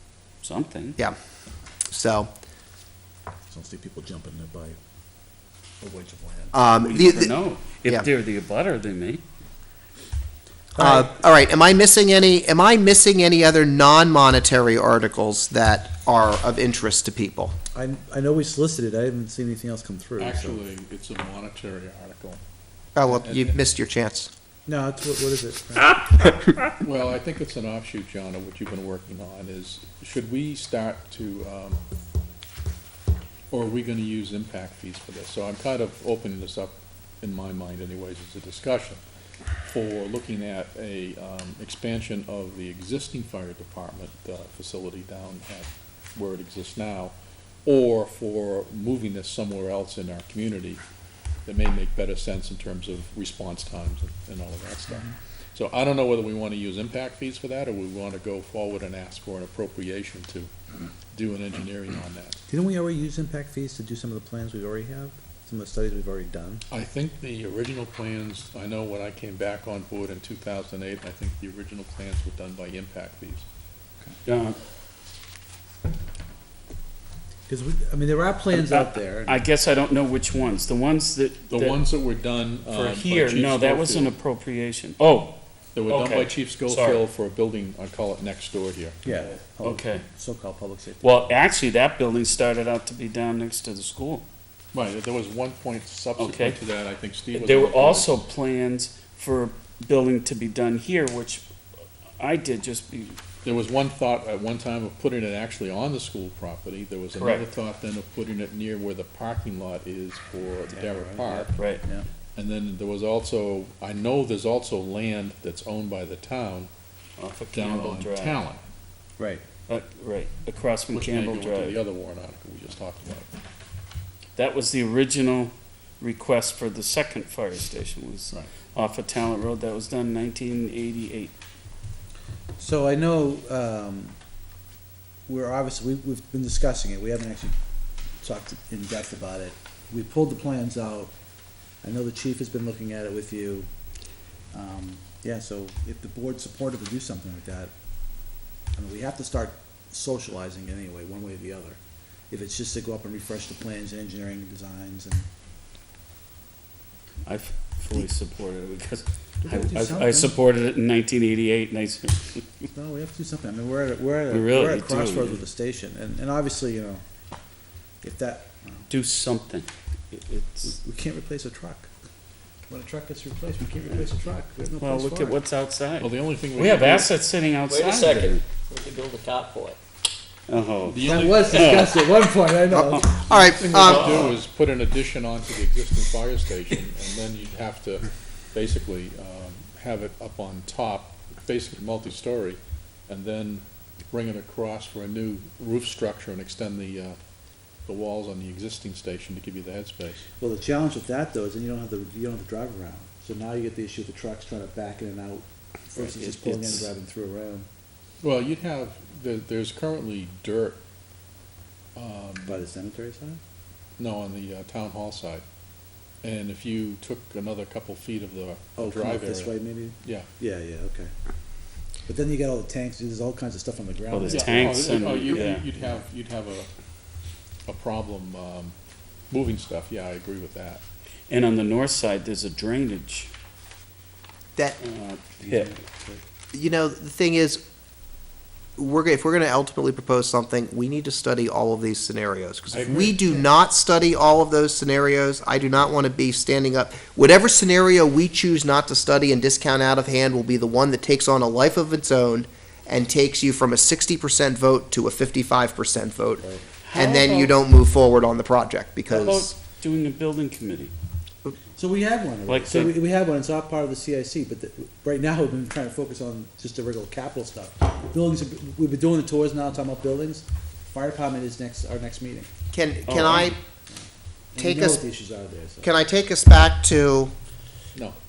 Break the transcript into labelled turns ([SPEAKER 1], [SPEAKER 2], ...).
[SPEAKER 1] something.
[SPEAKER 2] So,
[SPEAKER 3] Don't see people jumping to buy a wedge of land.
[SPEAKER 2] um,
[SPEAKER 1] We
[SPEAKER 2] the,
[SPEAKER 1] never
[SPEAKER 2] the,
[SPEAKER 1] know.
[SPEAKER 2] yeah.
[SPEAKER 1] If they're the abutter, they may.
[SPEAKER 2] uh, all right. Am I missing any? Am I missing any other non-monetary articles that are of interest to people?
[SPEAKER 3] I, I know we solicited, I haven't seen anything else come through, so-
[SPEAKER 4] Actually, it's a monetary article.
[SPEAKER 2] Oh well, you missed your chance.
[SPEAKER 3] No, it's, what, what is it?
[SPEAKER 4] Well, I think it's an offshoot, John, of what you've been working on, is should we start to, um, or are we gonna use impact fees for this? So I'm kind of opening this up, in my mind anyways, as a discussion for looking at a, um, expansion of the existing fire department, uh, facility down at where it exists now, or for moving this somewhere else in our community that may make better sense in terms of response times and- and all of that stuff. So I don't know whether we want to use impact fees for that, or we want to go forward and ask for an appropriation to do an engineering on that.
[SPEAKER 3] Didn't we already use impact fees to do some of the plans we already have? Some of the studies we've already done?
[SPEAKER 4] I think the original plans, I know when I came back on board in two thousand and eight, I think the original plans were done by impact fees.
[SPEAKER 1] Uh,
[SPEAKER 3] Because we, I mean, there are plans out there.
[SPEAKER 1] I guess I don't know which ones. The ones that.
[SPEAKER 4] The
[SPEAKER 1] that-
[SPEAKER 4] ones that were done, um,
[SPEAKER 1] For
[SPEAKER 4] by
[SPEAKER 1] here,
[SPEAKER 4] Chief
[SPEAKER 1] no, that was an
[SPEAKER 4] Schofield-
[SPEAKER 1] appropriation. Oh,
[SPEAKER 4] That were done
[SPEAKER 1] okay,
[SPEAKER 4] by Chief Schofield for a building, I call it next door here.
[SPEAKER 3] Yeah. public-
[SPEAKER 1] Okay.
[SPEAKER 3] So-called public safety.
[SPEAKER 1] well, actually, that building started out to be down next to the school.
[SPEAKER 4] Right, there was one point
[SPEAKER 1] Okay.
[SPEAKER 4] subsequent to that, I think Steve was.
[SPEAKER 1] There
[SPEAKER 4] on
[SPEAKER 1] were
[SPEAKER 4] the board.
[SPEAKER 1] also plans for building to be done here, which I did just be,
[SPEAKER 4] There was one thought at one time of putting it actually on the school property. There was another
[SPEAKER 1] Correct.
[SPEAKER 4] thought then of putting it near where the parking lot is for Darrah Park.
[SPEAKER 1] right.
[SPEAKER 4] And then there was also, I know there's also land that's owned by the town
[SPEAKER 1] Off of
[SPEAKER 4] down
[SPEAKER 1] Campbell
[SPEAKER 4] on
[SPEAKER 1] Drive.
[SPEAKER 4] Talon.
[SPEAKER 3] Right.
[SPEAKER 1] Uh, Right, across from
[SPEAKER 4] Which may go
[SPEAKER 1] Campbell
[SPEAKER 4] into the
[SPEAKER 1] Drive.
[SPEAKER 4] other warrant article we just talked about.
[SPEAKER 1] That was the original request for the second fire station was
[SPEAKER 4] Right.
[SPEAKER 1] off of Talent Road. That was done nineteen eighty-eight.
[SPEAKER 3] So I know, um, we're obviously, we, we've been discussing it, we haven't actually talked in depth about it. We pulled the plans out, I know the chief has been looking at it with you. Um, yeah, so if the board's supportive to do something like that, I mean, we have to start socializing anyway, one way or the other. If it's just to go up and refresh the plans and engineering and designs and,
[SPEAKER 1] I f- fully supported it because
[SPEAKER 3] We gotta do
[SPEAKER 1] I- I, I
[SPEAKER 3] something.
[SPEAKER 1] supported it in nineteen eighty-eight and I s-
[SPEAKER 3] No, we have to do something. I mean, we're at, a- we're at, a-
[SPEAKER 1] We really
[SPEAKER 3] we're at a
[SPEAKER 1] do,
[SPEAKER 3] crossroads
[SPEAKER 1] yeah.
[SPEAKER 3] with the station, and, and obviously, you know, if that,
[SPEAKER 1] do something. It- It's,
[SPEAKER 3] we can't replace a truck. When a truck gets replaced, we can't replace a truck. We have no
[SPEAKER 1] well,
[SPEAKER 3] place
[SPEAKER 1] look
[SPEAKER 3] for
[SPEAKER 1] at
[SPEAKER 3] it.
[SPEAKER 1] what's outside.
[SPEAKER 4] Well, the only thing.
[SPEAKER 1] We have
[SPEAKER 4] can do-
[SPEAKER 1] assets sitting outside.
[SPEAKER 5] Wait a second, we could build a top for it.
[SPEAKER 1] Oh,
[SPEAKER 4] The
[SPEAKER 3] That
[SPEAKER 4] only
[SPEAKER 3] was discussed at one point, I know.
[SPEAKER 2] All right.
[SPEAKER 4] thing we
[SPEAKER 2] Um,
[SPEAKER 4] could do is put an addition onto the existing fire station and then you'd have to basically, um, have it up on top, basically multi-story, and then bring it across for a new roof structure and extend the, uh, the walls on the existing station to give you the headspace.
[SPEAKER 3] Well, the challenge with that though is then you don't have the, you don't have the drive around. So now you get the issue of the trucks trying to back in and out versus
[SPEAKER 1] Right,
[SPEAKER 3] just
[SPEAKER 1] it-
[SPEAKER 3] pulling in and
[SPEAKER 1] it's-
[SPEAKER 3] driving through around
[SPEAKER 4] Well, you'd have, there, there's currently dirt, um,
[SPEAKER 3] by the cemetery side.
[SPEAKER 4] no, on the uh, town hall side. And if you took another couple feet of the
[SPEAKER 3] Oh, come up
[SPEAKER 4] drive
[SPEAKER 3] this
[SPEAKER 4] area,
[SPEAKER 3] way maybe?
[SPEAKER 4] yeah.
[SPEAKER 3] Yeah, yeah, okay. But then you got all the tanks, there's all kinds of stuff on the ground.
[SPEAKER 1] Oh, there's
[SPEAKER 4] Yeah, oh,
[SPEAKER 1] tanks
[SPEAKER 4] oh,
[SPEAKER 1] and-
[SPEAKER 4] you-
[SPEAKER 1] yeah.
[SPEAKER 4] You'd have, you'd have a, a problem, um, moving stuff, yeah, I agree with that.
[SPEAKER 1] and on the north side, there's a drainage,
[SPEAKER 2] that
[SPEAKER 1] uh, pit.
[SPEAKER 2] you know the thing is we're go- if we're going to ultimately propose something we need to study all of these scenarios because
[SPEAKER 4] I
[SPEAKER 2] if
[SPEAKER 4] agree.
[SPEAKER 2] we do not study all of those scenarios i do not want to be standing up whatever scenario we choose not to study and discount out of hand will be the one that takes on a life of its own and takes you from a 60% vote to a 55% vote and then you don't move forward on the project
[SPEAKER 1] How
[SPEAKER 2] because
[SPEAKER 1] about doing a building committee?
[SPEAKER 3] So we have one.
[SPEAKER 1] Like
[SPEAKER 3] so
[SPEAKER 1] the-
[SPEAKER 3] we, we have one. It's not part of the CIC, but the, right now we've been trying to focus on just the regular capital stuff. Buildings. We've been doing the tours now, talking about buildings. Fire department is next our next meeting.
[SPEAKER 2] can can
[SPEAKER 1] Oh,
[SPEAKER 2] i
[SPEAKER 3] And
[SPEAKER 2] Take
[SPEAKER 3] we know
[SPEAKER 2] us-
[SPEAKER 3] what the issues are there. So.
[SPEAKER 2] can i take us back to
[SPEAKER 4] No,